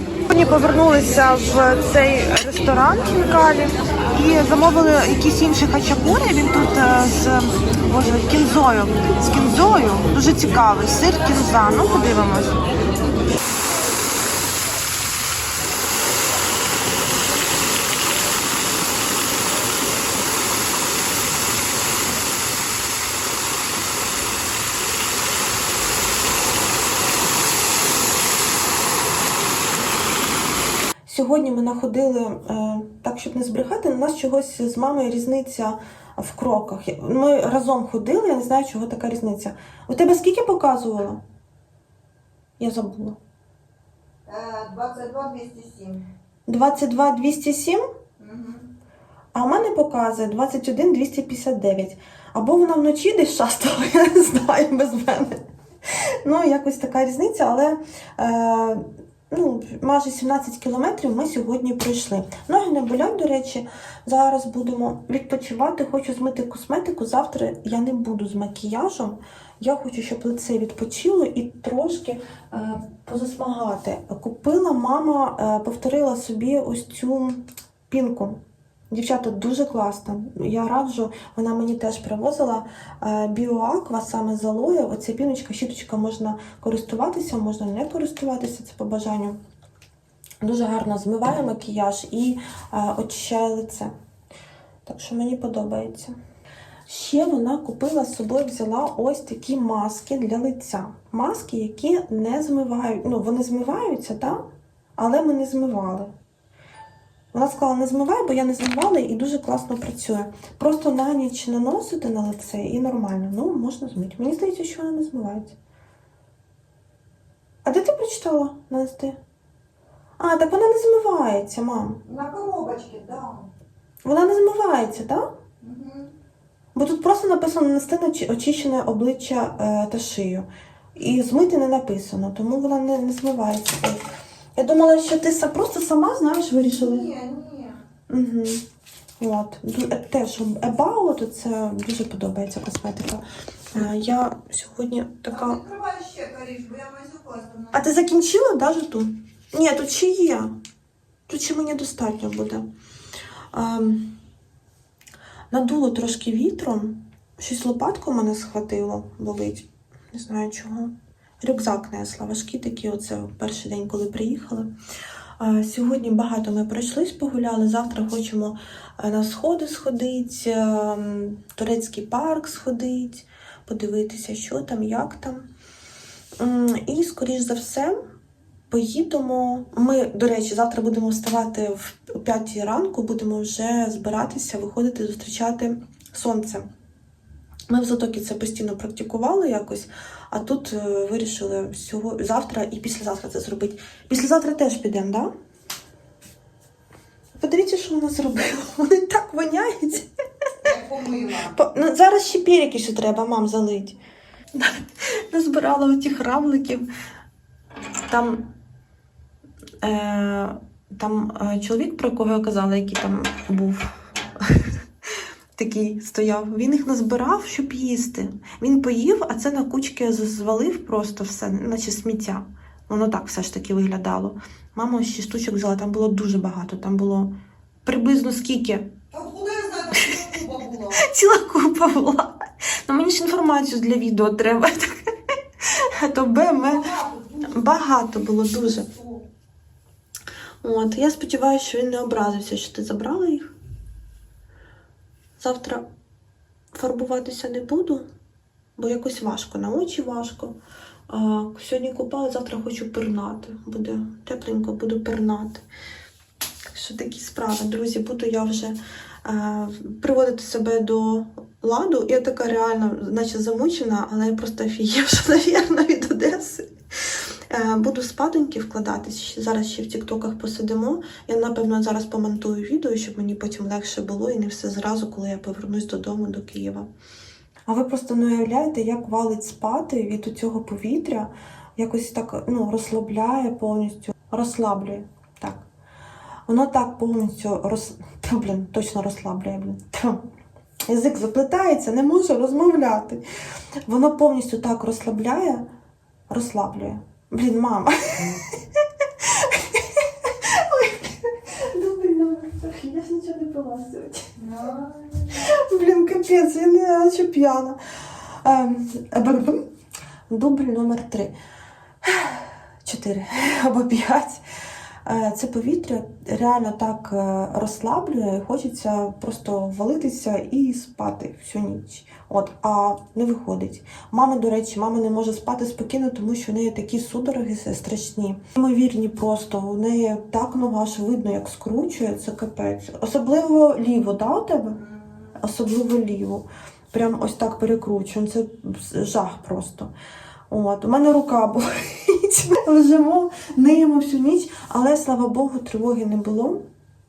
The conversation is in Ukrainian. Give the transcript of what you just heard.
Сьогодні повернулися в цей ресторан Хінкалі і замовили якісь інші хачапурі. Він тут е, з боже, кінзою. З кінзою. Дуже цікавий. Сир кінза. Ну, подивимось. Сьогодні ми находили, е, так щоб не збрехати, у нас чогось з мамою різниця в кроках. Ми разом ходили, я не знаю, чого така різниця. У тебе скільки показувало? Я забула. Е, 22 207. 22 207, Угу. а у мене показує 21 259. Або вона вночі десь шастала, я не знаю без мене. Ну, якось така різниця, але е, ну, майже 17 кілометрів ми сьогодні пройшли. Ноги не болять, до речі. Зараз будемо відпочивати. Хочу змити косметику. Завтра я не буду з макіяжем. Я хочу, щоб лице відпочило і трошки е, позасмагати. Купила мама, е, повторила собі ось цю пінку. Дівчата дуже класно. Я раджу, вона мені теж привозила е, біоаква саме з алоє. Оця піночка, щіточка можна користуватися, можна не користуватися, це по бажанню. Дуже гарно змиває макіяж і е, очищає лице. Так що мені подобається. Ще вона купила з собою, взяла ось такі маски для лиця. Маски, які не змивають. Ну, вони змиваються, так? Але ми не змивали. Вона сказала, не змивай, бо я не змивала і дуже класно працює. Просто на ніч наносити на лице і нормально. Ну, можна змити. Мені здається, що вона не змивається. А де ти прочитала нанести? А, так вона не змивається, мам. На коробочці, да. Вона не змивається, так? Угу. Бо тут просто написано нанести на очищене обличчя е, та шию. І змити не написано, тому вона не, не змивається. Я думала, що ти просто сама знаєш, вирішила. Ні, ні. Угу. От. Е, Теж About, це дуже подобається косметика. Я сьогодні така. Відкривай ще, Каріш, бо я мазюку оставлю. А ти закінчила да, тут? Ні, тут ще є. Тут ще мені достатньо буде. Ем, надуло трошки вітром. Щось лопатку мене схватило, болить. Не знаю чого. Рюкзак несла, важкі такі, оце перший день, коли приїхали. Е, Сьогодні багато ми пройшлись, погуляли. Завтра хочемо е, на сходи сходити, ем, турецький парк сходити, подивитися, що там, як там. І, скоріш за все, поїдемо. Ми, до речі, завтра будемо вставати в 5 ранку, будемо вже збиратися, виходити, зустрічати сонце. Ми в Затокі це постійно практикували якось, а тут е, вирішили всього завтра і післязавтра це зробити. Післязавтра теж підемо, так? Да? Подивіться, що вона зробила. Вони так воняють. Я Ну, зараз ще піряки ще треба, мам, залить. Назбирала отих равликів. Там, е, там е, чоловік, про кого я казала, який там був. Такий стояв. Він їх назбирав, щоб їсти. Він поїв, а це на кучки звалив просто все, наче сміття. Воно так все ж таки виглядало. Мама ще штучок взяла, там було дуже багато. Там було приблизно скільки? Откуда я знаю, що куба була? Ціла купа була. Ну мені ж інформацію для відео треба. А то БМ багато було дуже. От, я сподіваюся, що він не образився, що ти забрала їх. Завтра фарбуватися не буду, бо якось важко, на очі важко. А, сьогодні купала, завтра хочу пирнати. Буде тепленько, буду пирнати. Так що такі справи, друзі, буду я вже е, приводити себе до ладу. Я така реально, наче замучена, але я просто офігівша, навірно, від Одеси. Е, Буду спаденьки вкладатись. Зараз ще в тіктоках посидимо. Я, напевно, зараз помонтую відео, щоб мені потім легше було і не все зразу, коли я повернусь додому до Києва. А ви просто не уявляєте, як валить спати від цього повітря, якось так ну, розслабляє повністю, розслаблює. Так. Воно так повністю роз... Та, блін, точно розслаблює, блін. Та. Язик заплетається, не можу розмовляти. Воно повністю так розслабляє, розслаблює. Блін, мама. Добрий номер, я ж нічого не пила сьогодні. Блін, капець, я не наче п'яна. Ем. Дубль номер три. Чотири або п'ять. Е, Це повітря реально так е, розслаблює, хочеться просто валитися і спати всю ніч. От, а не виходить. Мама, до речі, мама не може спати спокійно, тому що в неї такі судороги страшні. Ймовірні просто. У неї так нога аж видно, як скручує, це капець. Особливо ліво, да, у тебе? Особливо ліво. Прям ось так перекручуємо. Це жах просто. От, у мене рука болить. Лежимо, ниємо всю ніч, але слава Богу, тривоги не було.